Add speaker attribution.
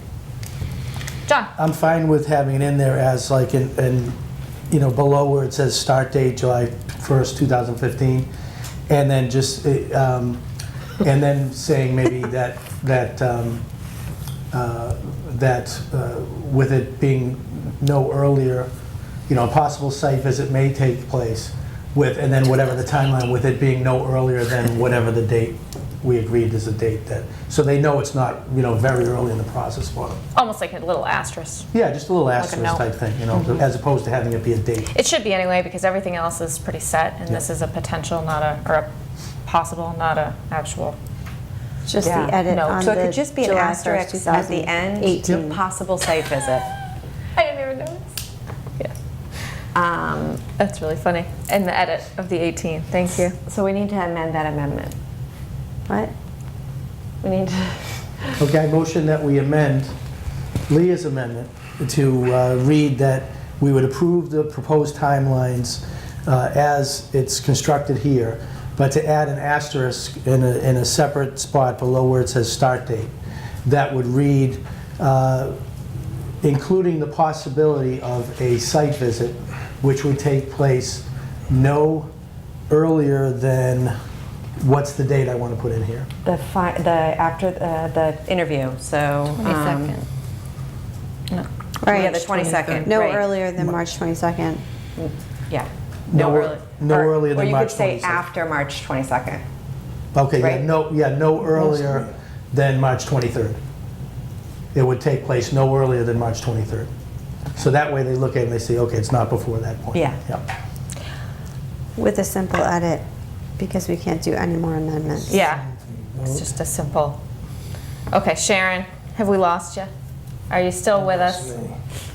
Speaker 1: John?
Speaker 2: I'm fine with having it in there as like, in, in, you know, below where it says start date, July 1st, 2015, and then just, eh, um, and then saying maybe that, that, um, uh, that uh, with it being no earlier, you know, a possible site visit may take place with, and then whatever the timeline, with it being no earlier than whatever the date we agreed is the date that, so they know it's not, you know, very early in the process for them.
Speaker 1: Almost like a little asterisk.
Speaker 2: Yeah, just a little
Speaker 1: a
Speaker 2: asterisk
Speaker 1: note. Mm-hmm.
Speaker 2: type thing, you know, as opposed to having it be a date.
Speaker 1: It should be anyway, because everything else is pretty set, and this is a potential, not a, or a possible, not a actual.
Speaker 3: Just the
Speaker 4: Yeah.
Speaker 3: edit
Speaker 1: No.
Speaker 3: on
Speaker 4: So it
Speaker 3: the
Speaker 4: could just be an
Speaker 3: July
Speaker 4: asterisk
Speaker 3: 1st,
Speaker 4: at the end,
Speaker 3: 2018.
Speaker 4: possible site visit.
Speaker 1: I didn't even notice. Yeah. Um, That's really funny. And the edit of the 18, thank you.
Speaker 4: So we need to amend that amendment.
Speaker 3: What?
Speaker 1: We need to.
Speaker 2: Okay, I motion that we amend Leah's amendment to uh, read that we would approve the proposed timelines uh, as it's constructed here, but to add an asterisk in a, in a separate spot below where it says start date. That would read, uh, including the possibility of a site visit, which would take place no earlier than, what's the date I want to put in here?
Speaker 4: The fi- the after the, the interview, so. um,
Speaker 5: 22nd.
Speaker 4: Oh, Yeah, the
Speaker 3: Right.
Speaker 4: 22nd.
Speaker 3: No
Speaker 4: right.
Speaker 3: earlier than March 22nd.
Speaker 4: Yeah.
Speaker 2: No ear- no
Speaker 4: or-
Speaker 2: earlier than March
Speaker 4: Or you could say
Speaker 2: 22nd.
Speaker 4: after March 22nd.
Speaker 2: Okay, yeah,
Speaker 4: Right?
Speaker 2: no, yeah, no earlier than March 23rd. It would take place no earlier than March 23rd. So that way they look at it and they say, okay, it's not before that point.
Speaker 4: Yeah.
Speaker 2: Yeah.
Speaker 3: With a simple edit, because we can't do any more amendments.
Speaker 1: Yeah, it's just a simple. Okay, Sharon, have we lost you? Are you still with us?